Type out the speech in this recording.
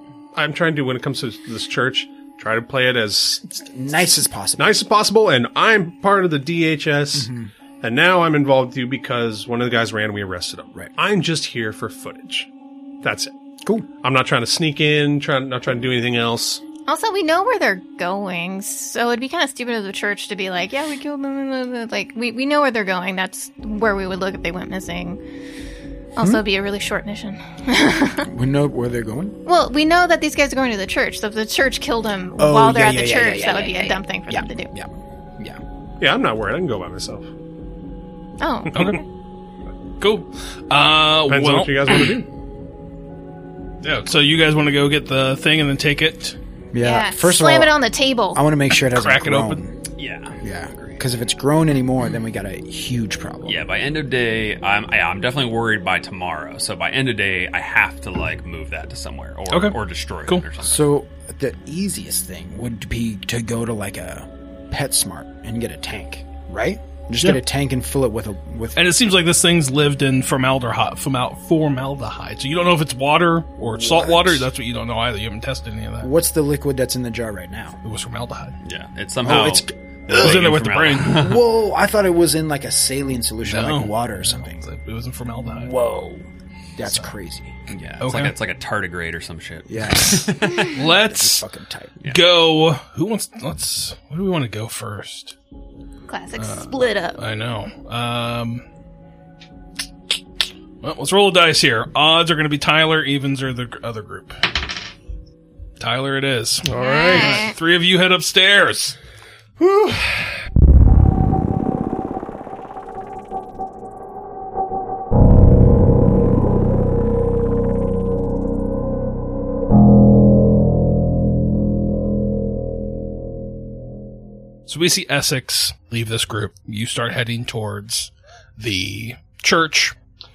I'm trying to when it comes to this church. Try to play it as Nice as possible. nice as possible, and I'm part of the DHS, And now I'm involved with you because one of the guys ran and we arrested him. Right. I'm just here for footage. That's it. Cool. I'm not trying to sneak in, trying not trying to do anything else. Also, we know where they're going, so it'd be kind of stupid of the church to be like, "Yeah, we killed them." blah, blah, blah." Like, we we know where they're going. That's where we would look if they went missing. Hmm? Also, it'd be a really short mission. We know where they're going. Well, we know that these guys are going to the church, so if the church killed them Oh, while they're yeah, at yeah, the yeah, church, yeah, yeah, that would be a dumb thing for Yeah. them to do. Yeah. Yeah. Yeah, I'm not worried. I can go by myself. Depends Oh, Okay. Cool. Uh, on well, what you guys want to do. yeah, so you guys want to go get the thing and then take it? Yeah. yeah. First Slam of all, it on the table. I want to make sure it hasn't Crack it grown. open. Yeah. Yeah. Because if it's grown anymore, then we got a huge problem. Yeah, by end of day, I'm yeah, I'm definitely worried by tomorrow. So by end of day, I have to like move that to somewhere or Okay. or destroy Cool. it or something. So the easiest thing would be to go to like a PetSmart and get a tank, right? Just Yeah. get a tank and fill it with a with. And it seems like this thing's lived in formaldehyde, formal, formaldehyde. So you don't know if it's water or salt water. That's what you don't know either. You haven't tested any of that. What's the liquid that's in the jar right now? It was formaldehyde. yeah, it's somehow Oh, it's- it's It was in there with the brain. Whoa! I thought it was in like a saline solution, No. like water or something. Oh. It was in formaldehyde. Whoa, that's crazy. Yeah, it's Okay. like it's like a tardigrade or some shit. Yeah, Let's fucking tight. go. Who wants? Let's. Where do we want to go first? Uh, Classic split up. I know. Um. Well, let's roll the dice here. Odds are going to be Tyler. Evens are the gr- other group. Tyler, it is. All right. Three of you head upstairs. So we see Essex leave this group. You start heading towards the church.